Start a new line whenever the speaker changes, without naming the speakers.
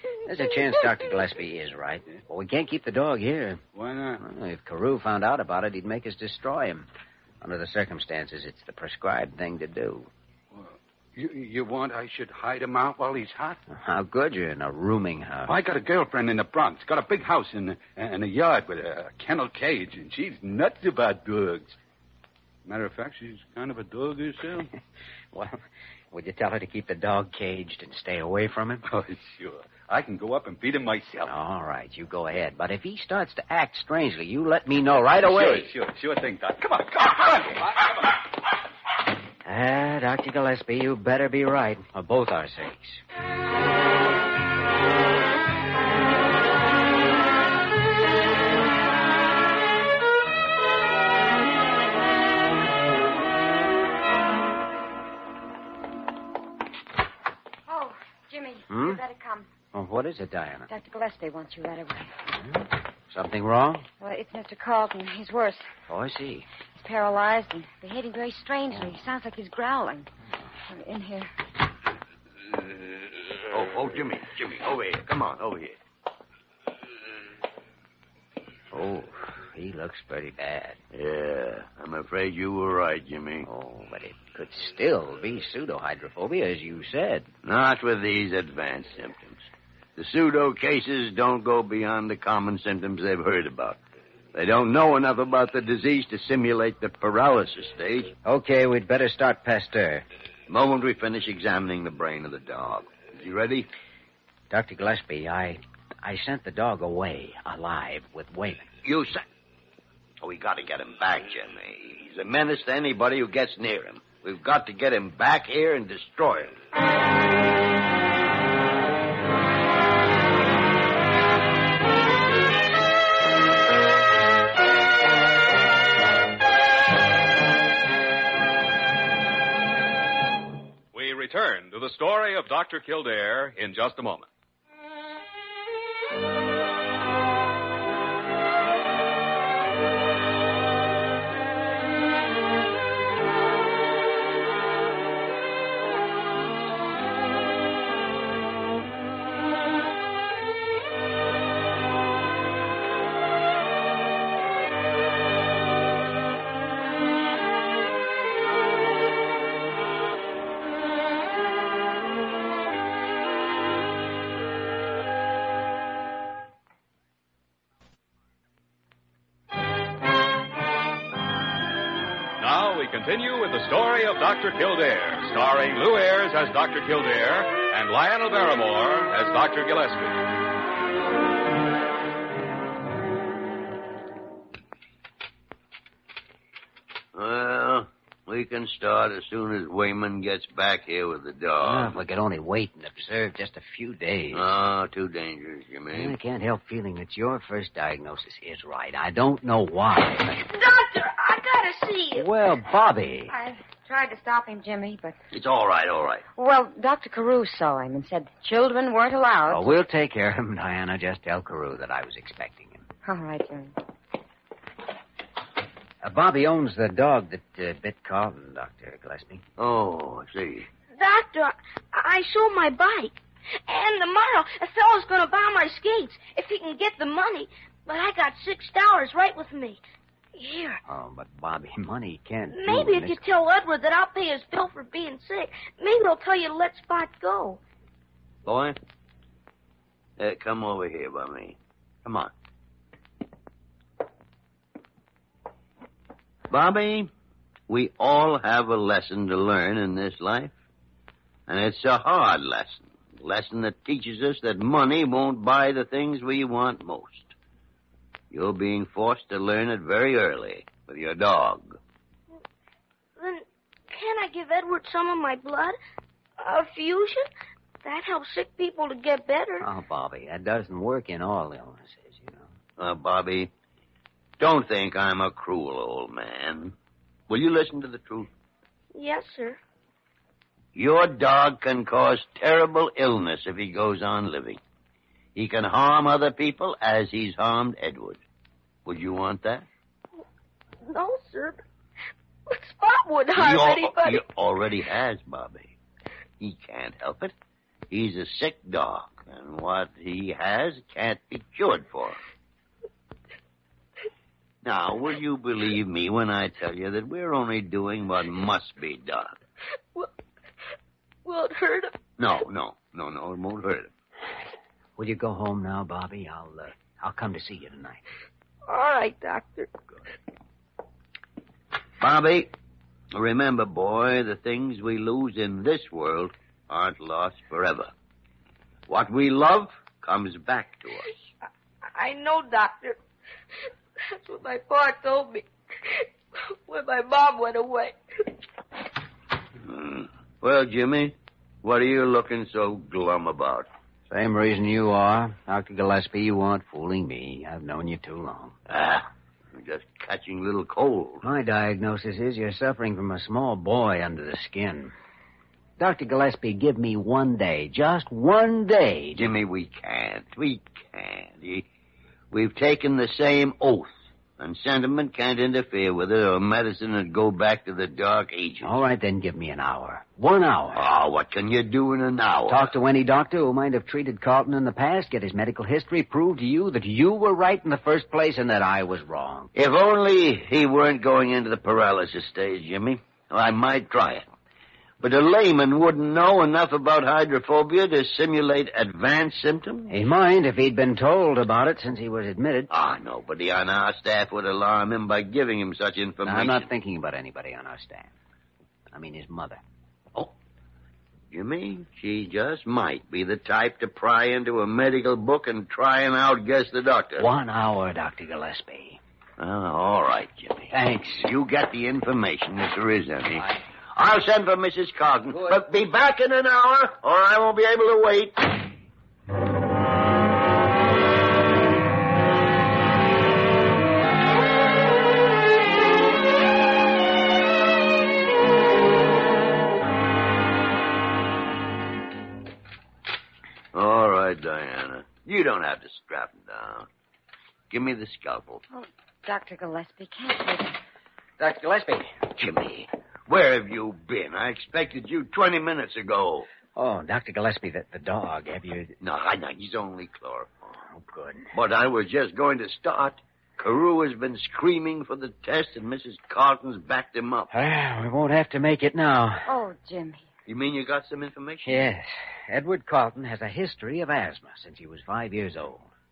There's a chance Dr. Gillespie is right. But we can't keep the dog here.
Why not?
Well, if Carew found out about it, he'd make us destroy him. Under the circumstances, it's the prescribed thing to do.
You, you want I should hide him out while he's hot?
How good you're in a rooming house.
I got a girlfriend in the Bronx, got a big house in, and a yard with a kennel cage, and she's nuts about dogs. Matter of fact, she's kind of a dog herself.
Well, would you tell her to keep the dog caged and stay away from him?
oh, sure. I can go up and feed him myself.
All right, you go ahead. But if he starts to act strangely, you let me know right away.
Sure, sure, sure thing, Doc. Come on, come on, come on.
Ah, Dr. Gillespie, you better be right for both our sakes.
Oh, Jimmy,
Hmm?
you better come.
Well, what is it, Diana?
Dr. Gillespie wants you right away.
Something wrong?
Well, it's Mr. Carlton. He's worse.
Oh, I see.
He's paralyzed and behaving very strangely. Sounds like he's growling. Well, In here.
Oh, oh, Jimmy, Jimmy, over here. Come on, over here.
Oh, he looks pretty bad.
Yeah, I'm afraid you were right, Jimmy.
Oh, but it could still be pseudohydrophobia, as you said.
Not with these advanced symptoms. The pseudo cases don't go beyond the common symptoms they've heard about. They don't know enough about the disease to simulate the paralysis stage.
Okay, we'd better start Pasteur.
The moment we finish examining the brain of the dog. Is he ready?
Dr. Gillespie, I I sent the dog away alive with Wayman.
You say. Oh, we got to get him back, Jimmy. He's a menace to anybody who gets near him. We've got to get him back here and destroy him.
We return to the story of Dr. Kildare in just a moment. Now we continue with the story of Dr. Kildare, starring Lou Ayres as Dr. Kildare and Lionel Barrymore as Dr. Gillespie.
Well, we can start as soon as Wayman gets back here with the dog.
if we could only wait and observe just a few days.
Oh, too dangerous,
Well, I
Jimmy.
can't help feeling that your first diagnosis is right. I don't know why.
Doctor, I gotta see you.
Well, Bobby.
I tried to stop him, Jimmy, but.
It's all right, all right.
Well, Dr. Carew saw him and said children weren't allowed.
Oh.
Oh, Well, we'll take care of him, Diana. Just tell Carew that I was expecting him.
All right, Jimmy.
Uh, Bobby owns the dog that uh, bit Carlton, Dr. Gillespie.
Oh, I see.
Doctor, I I sold my bike. And tomorrow, a fellow's gonna buy my skates if he can get the money. But I got six dollars right with me. Here.
Oh, but Bobby, money can't. do
Maybe if
this.
you tell Edward that I'll pay his bill for being sick, maybe he'll tell you to let Spot go.
Boy, uh, come over here by me. Come on. Bobby, we all have a lesson to learn in this life. And it's a hard lesson. A lesson that teaches us that money won't buy the things we want most. You're being forced to learn it very early with your dog.
Then can I give Edward some of my blood? A fusion? That helps sick people to get better.
Oh, Bobby, that doesn't work in all illnesses, you know.
Uh, Bobby, Don't think I'm a cruel old man. Will you listen to the truth?
Yes, sir.
Your dog can cause terrible illness if he goes on living. He can harm other people as he's harmed Edward. Would you want that?
No, sir. But Spot would harm
al-
anybody.
he already has, Bobby. He can't help it. He's a sick dog, and what he has can't be cured for. Now, will you believe me when I tell you that we're only doing what must be done?
Will it hurt him?
No, no, no, no, it won't hurt him.
Will you go home now, Bobby? I'll uh, I'll come to see you tonight.
All right, Doctor.
Bobby, remember, boy, the things we lose in this world aren't lost forever. What we love comes back to us.
I know, Doctor. That's what my pa told me when my mom went away.
Hmm. Well, Jimmy, what are you looking so glum about?
Same reason you are. Dr. Gillespie, you aren't fooling me. I've known you too long.
Ah, you're just catching little cold.
My diagnosis is you're suffering from a small boy under the skin. Dr. Gillespie, give me one day, just one day.
Jimmy, we can't. We can't. He- We've taken the same oath, and sentiment can't interfere with it, or medicine would go back to the dark ages.
All right, then give me an hour. One hour.
Ah, what can you do in an hour?
Talk to any doctor who might have treated Carlton in the past, get his medical history, prove to you that you were right in the first place and that I was wrong.
If only he weren't going into the paralysis stage, Jimmy. I might try it. But a layman wouldn't know enough about hydrophobia to simulate advanced symptoms.
He'd mind if he'd been told about it since he was admitted.
Ah, nobody on our staff would alarm him by giving him such
No,
information.
I'm not thinking about anybody on our staff. I mean his mother.
Jimmy, she just might be the type to pry into a medical book and try and outguess the doctor.
One hour, Dr. Gillespie.
Ah, all right, Jimmy.
Thanks.
You get the information if there is any. I'll send for Mrs. Carlton, but be back in an hour or I won't be able to wait. All right, Diana. You don't have to strap him down. Give me the scalpel.
Dr. Gillespie can't you?
Dr. Gillespie.
Jimmy, where have you been? I expected you 20 minutes ago.
Oh, Dr. Gillespie, the, the dog. Have you.
No, I know. He's only chloroform.
Oh, good.
But I was just going to start. Carew has been screaming for the test, and Mrs. Carlton's backed him up.
Well, we won't have to make it now.
Oh, Jimmy.
You mean you got some information?
Yes. Edward Carlton has a history of asthma since he was five years old.